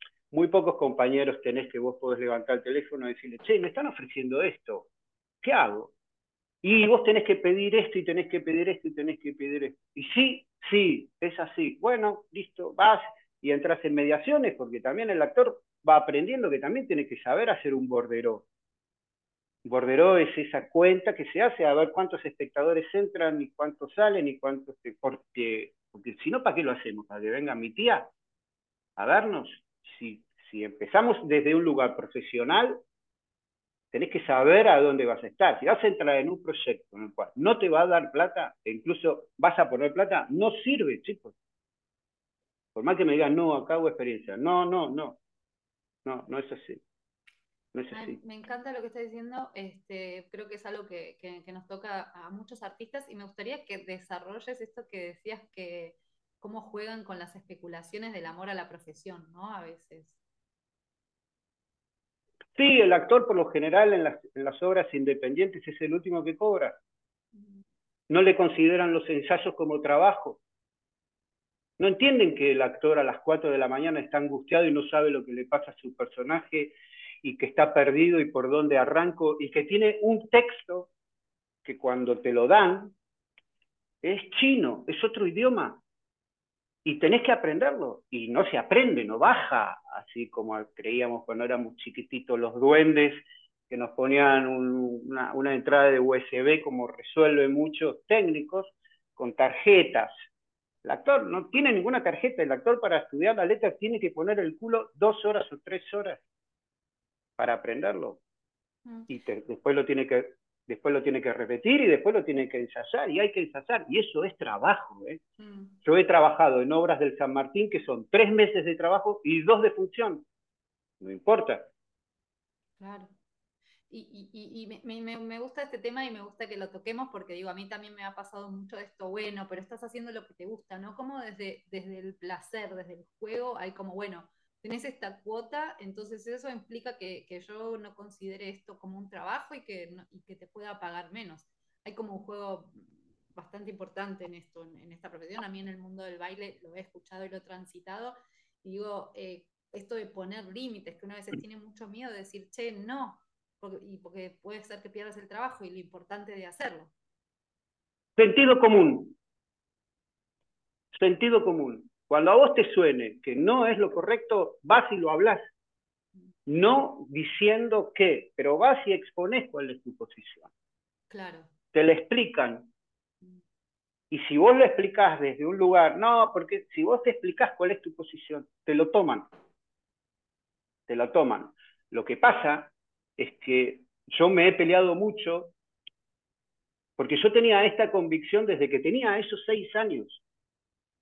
muy pocos compañeros tenés que vos podés levantar el teléfono y decirle, che, me están ofreciendo esto, ¿qué hago? Y vos tenés que pedir esto y tenés que pedir esto y tenés que pedir esto. Y sí, sí, es así. Bueno, listo, vas y entras en mediaciones porque también el actor va aprendiendo que también tiene que saber hacer un bordero. Borderó es esa cuenta que se hace a ver cuántos espectadores entran y cuántos salen y cuántos... Porque, porque si no, ¿para qué lo hacemos? ¿Para que venga mi tía a vernos? Si, si empezamos desde un lugar profesional, tenés que saber a dónde vas a estar. Si vas a entrar en un proyecto en el cual no te va a dar plata, e incluso vas a poner plata, no sirve, chicos. Por más que me digan, no, acá hago experiencia. No, no, no. No, no es así me encanta lo que estás diciendo, este, creo que es algo que, nos toca a muchos artistas y me gustaría que desarrolles esto que decías que cómo juegan con las especulaciones del amor a la profesión, ¿no? A veces. Sí, el actor por lo general en las, obras independientes es el último que cobra. No le consideran los ensayos como trabajo. No entienden que el actor a las 4 de la mañana está angustiado y no sabe lo que le pasa a su personaje y que está perdido y por dónde arranco y que tiene un texto que cuando te lo dan es chino, es otro idioma y tenés que aprenderlo y no se aprende, no baja, así como creíamos cuando éramos chiquititos los duendes que nos ponían una, una entrada de USB como resuelve muchos técnicos con tarjetas. El actor no tiene ninguna tarjeta, el actor para estudiar la letra tiene que poner el culo dos horas o tres horas para aprenderlo. Mm. Y después, lo tiene que, después lo tiene que repetir y después lo tiene que ensayar y hay que ensayar. Y eso es trabajo. ¿eh? Mm. Yo he trabajado en obras del San Martín que son tres meses de trabajo y dos de función. No importa. Claro. Y, y, y me, me, gusta este tema y me gusta que lo toquemos porque digo, a mí también me ha pasado mucho esto, bueno, pero estás haciendo lo que te gusta, ¿no? Como desde, desde el placer, desde el juego, hay como, bueno, tenés esta cuota, entonces eso implica que, yo no considere esto como un trabajo y que, que te pueda pagar menos. Hay como un juego bastante importante en esto, en, esta profesión. A mí en el mundo del baile lo he escuchado y lo he transitado. Digo, eh, esto de poner límites, que una vez tiene mucho miedo de decir, che, no, porque, y porque puede ser que pierdas el trabajo y lo importante de hacerlo. Sentido común. Sentido común. Cuando a vos te suene que no es lo correcto, vas y lo hablas. No diciendo qué, pero vas y expones cuál es tu posición. Claro. Te lo explican. Y si vos lo explicás desde un lugar, no, porque si vos te explicás cuál es tu posición, te lo toman. Te lo toman. Lo que pasa es que yo me he peleado mucho porque yo tenía esta convicción desde que tenía esos seis años.